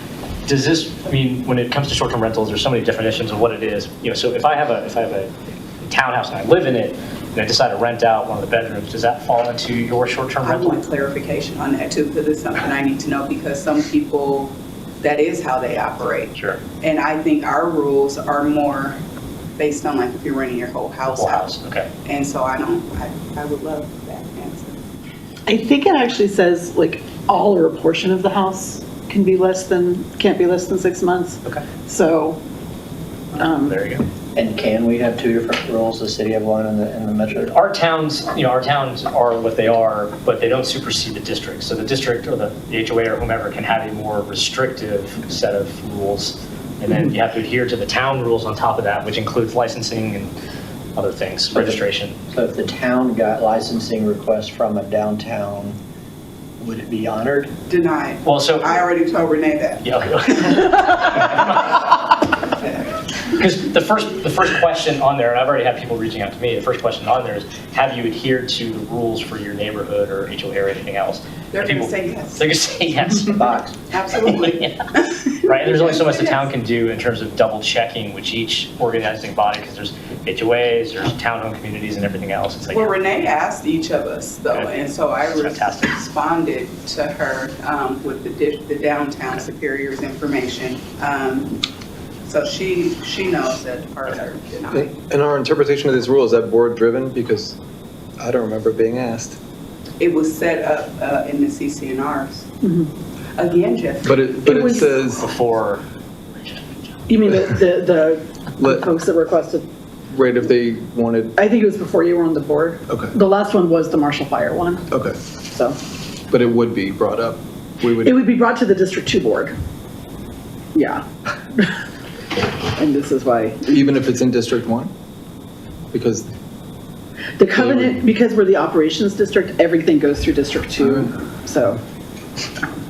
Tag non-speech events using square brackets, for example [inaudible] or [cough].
Does this, I mean, when it comes to short-term rentals, there's so many definitions of what it is. You know, so if I have a, if I have a townhouse and I live in it, and I decide to rent out one of the bedrooms, does that fall into your short-term I rental? want clarification on that too, because it's something I need to know, because some people, that is how they operate. Sure. And I think our rules are more based on like if you're renting your whole house Whole out. house, okay. And so I don't, I, I would love that answer. I think it actually says like all or a portion of the house can be less than, can't be less than six months. Okay. So, um, There you go. And can we have two different rules, the city of one and the, and the metro? Our towns, you know, our towns are what they are, but they don't supersede the district. So the district or the the HOA or whomever can have a more restrictive set of rules. And then you have to adhere to the town rules on top of that, which includes licensing and other things, registration. So if the town got licensing requests from a downtown, would it be honored? Denied. Well, so. I already told Renee that. Because [laughs] the first, the first question on there, and I've already had people reaching out to me, the first question on there is, have you adhered to the rules for your neighborhood or HOA or anything else? They're gonna People- say yes. They're going to say yes. Box. Absolutely. Yeah. [laughs] Right, there's only so [laughs] much the town Yes. can do in terms of double checking which each organizing body, because there's HOAs, there's townhome communities and everything else. It's like, Well, Renee asked each of us though, Okay. and so I That's fantastic. responded to her um, with the di- the downtown superior's information. Um, So she, she knows that ours are denied. And our interpretation of this rule, is that board-driven? Because I don't remember it being asked. It was set up uh, in the CCNRs. Again, Jeff. But it, but It it was- says, before, you mean the- the, the Let- folks that requested, right, if they wanted, I think it was before you were on the board. Okay. The last one was the Marshall Fire one, okay, so. but it would be brought up. We It would, would be brought to the District Two Board. Yeah. [laughs] And this is why, even if it's in District 1? Because, the covenant, because we're the operations district, everything goes through District Two, so.